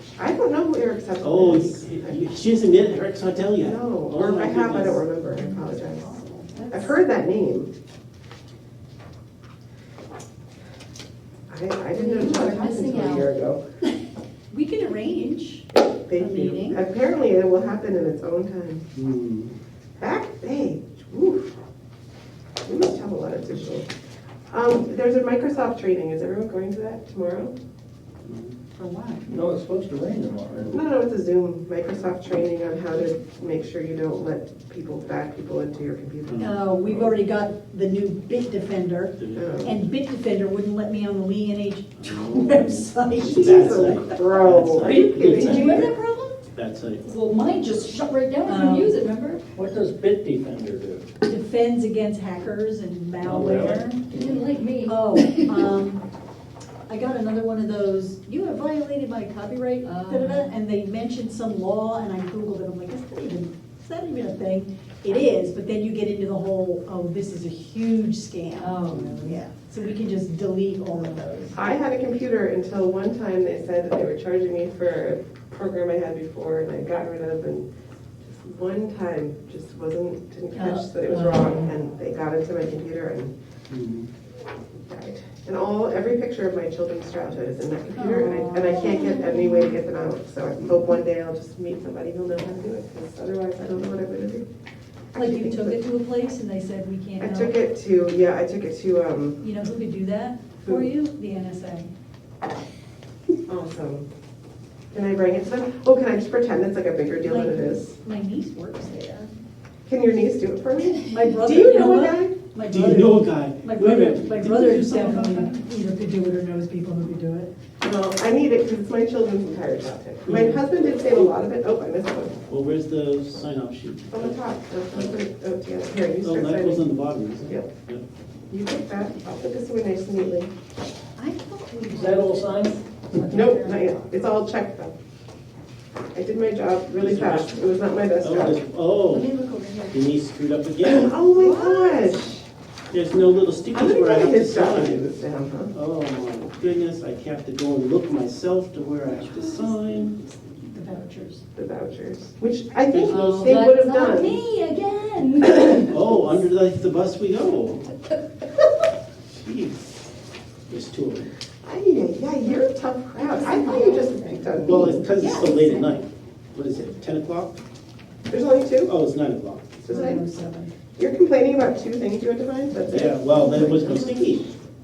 I don't know who Eric's Hudson Oh, is. you- you- she hasn't knit Eric's Sawtell yet. No, Oh, or my I have, I goodness. don't remember, I apologize. I've heard that name. I, I didn't know You are what happened missing until a out. year ago. We can arrange. Thank meeting. you. Apparently it will happen in its own time. Hmm. Back, hey, woof. We must have a lot of digital. Um, there's a Microsoft training, is everyone going to that tomorrow? For what? No, it's supposed to rain tomorrow. No, no, it's a Zoom, Microsoft training on how to make sure you don't let people, bad people into your Mm. computer. No, Uh, we've already got the new Bit Defender, Oh. and Bit Defender wouldn't let me on the Lee NH Oh. website. That's Jesus, bro. That's Are you like- kidding Did me? you have that problem? That's it. Well, mine just shut right down, I Um, couldn't use it, remember? What does Bit Defender do? Defends against hackers and Oh, malware. It didn't like me. Uh, Oh, um, I got another one of those, you have violated my copyright, Ah. da-da-da, and they mentioned some law, and I Googled it, I'm like, is that even, is that even a thing? It is, but then you get into the whole, oh, this is a huge scam. Oh, really? Yeah, so we can just delete all of those. I had a computer until one time they said that they were charging me for a program I had before and I got rid of and just one time just wasn't, didn't catch that it was wrong and they got into my computer and Hmm. died. And all, every picture of my children's childhood is in that computer and I, and I can't get any way to get them out. So I hope one day I'll just meet somebody who'll know how to do it because otherwise I don't know what I'm gonna do. Like you took it to a place and they said, we can't I help. took it to, yeah, I took it to, um, You know who could do that for you? The NSA. awesome. Can I bring it to them? Oh, can I just pretend it's like a bigger deal than it is? My niece works there. Can your niece do it for me? My brother. Do you know a what? guy? My Do you brother- know a guy? My Wait a brother, minute. my Didn't brother you do something about definitely either could do it or knows people who could do it. No, I need it because it's my children's entire childhood. My husband did save a lot of it. Oh, I missed one. that? Well, where's the sign off sheet? On the top. So I'll put it oh, together. Here, you Oh, start that goes on signing. the bottom, isn't it? Yep. You take that. I'll put this away nice and neatly. I thought we. Is that all signed? Nope, not yet. It's all checked though. I did my job really fast. It was not my best Oh, job. the- Let me Oh, look over here. Denise screwed up again. Oh my gosh. There's no little I'm stickers gonna where I go to have to his job and do sign. this to him, huh? Oh, my goodness, I have to go and look myself to where I have to sign. The vouchers. The vouchers, which I think Oh, they would that's have not done. me again. Oh, under the, the bus we go. Jeez, there's two of them. Ay, ay, ay, you're a tough crowd. I thought you just picked on Well, it's me. because it's so late at night. What is it, ten o'clock? There's only two? Oh, it's nine o'clock. Is that- 907. You're complaining about two things you had to find, that's Yeah, it? well, then it was no sticky.